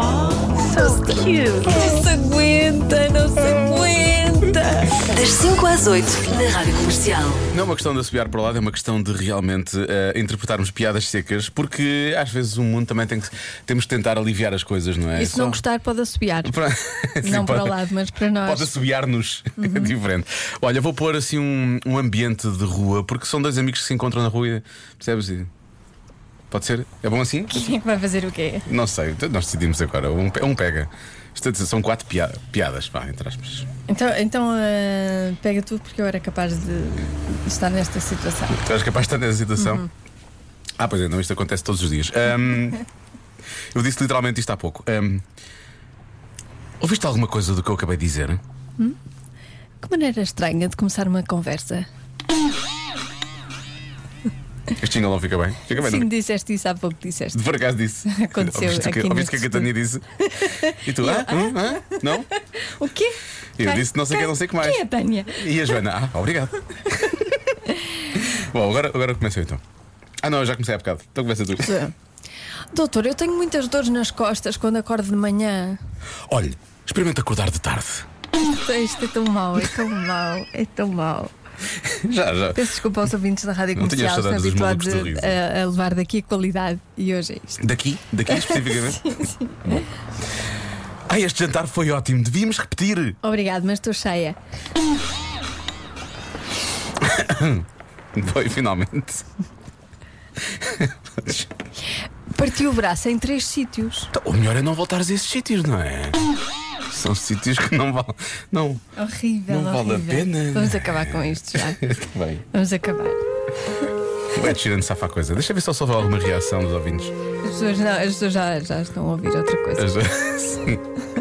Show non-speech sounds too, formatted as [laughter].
Não se aguenta, não se aguenta. Das 5 às 8 na rádio comercial. Não é uma questão de assobiar para o lado, é uma questão de realmente eh, interpretarmos piadas secas, porque às vezes o mundo também tem que. Temos que tentar aliviar as coisas, não é? E se não gostar, pode assobiar. [laughs] Pra- não Sim, para o pode- lado, mas para Pode nós. Uhum. assobiar-nos. [laughs] É diferente. Olha, vou pôr assim um, um ambiente de rua, porque são dois amigos que se encontram na rua, e- percebes? E- Pode ser? É bom assim? Quem é que vai fazer o quê? Não sei, então nós decidimos agora. Um, pe- um pega. Isto são quatro pia- piadas, pá, entre aspas. Então, então ah, pega tu, porque eu era capaz de estar nesta situação. Tu és capaz de é estar nessa situação? Uhum. Ah, pois é, não, isto acontece todos os dias. Ahm, [laughs] eu disse literalmente isto há pouco. Ahm, ouviste alguma coisa do que eu acabei de dizer? Que maneira estranha de começar uma conversa. Este jingle não fica bem? Fica bem, Sim, não? disseste isso há pouco, [laughs] disseste. De vergas disse. [laughs] Aconteceu Ouviste o que, aqui ouviste o que a Catania neste disse? E tu, ah, hum, ah, não? O quê? Eu Quem- disse não sei o que, quem- não sei o que mais. Quem é, Tânia? E a Joana, ah, obrigado. [laughs] Bom, agora, agora começa eu, então. Ah, não, eu já comecei há bocado. Então começa tu. Doutor, eu tenho muitas dores nas costas quando acordo de manhã. Olha, experimenta acordar de [laughs] tarde. Isto, isto é tão mau, é tão mau, é tão mau. Já, já. Peço desculpa aos ouvintes da Rádio Não tinha Comercial, estão saudades dos habituados malucos do riso. a, a levar daqui a qualidade e hoje é isto. Daqui? [laughs] Daqui especificamente? Bom. Ah, este jantar foi ótimo, devíamos repetir. Obrigado, mas estou cheia. Foi, finalmente. Partiu o braço em três sítios. Então, O melhor é não voltares a esses sítios, não é? São sítios que não valem. Não. Horrível, Não vale horrível. a pena. Vamos acabar com isto já. Bem. Vamos acabar. O Ed Sheeran safa a coisa. Deixa eu ver se eu houve alguma reação dos ouvintes. As pessoas, não, as pessoas já, já estão a ouvir outra coisa. As- [laughs] Sim.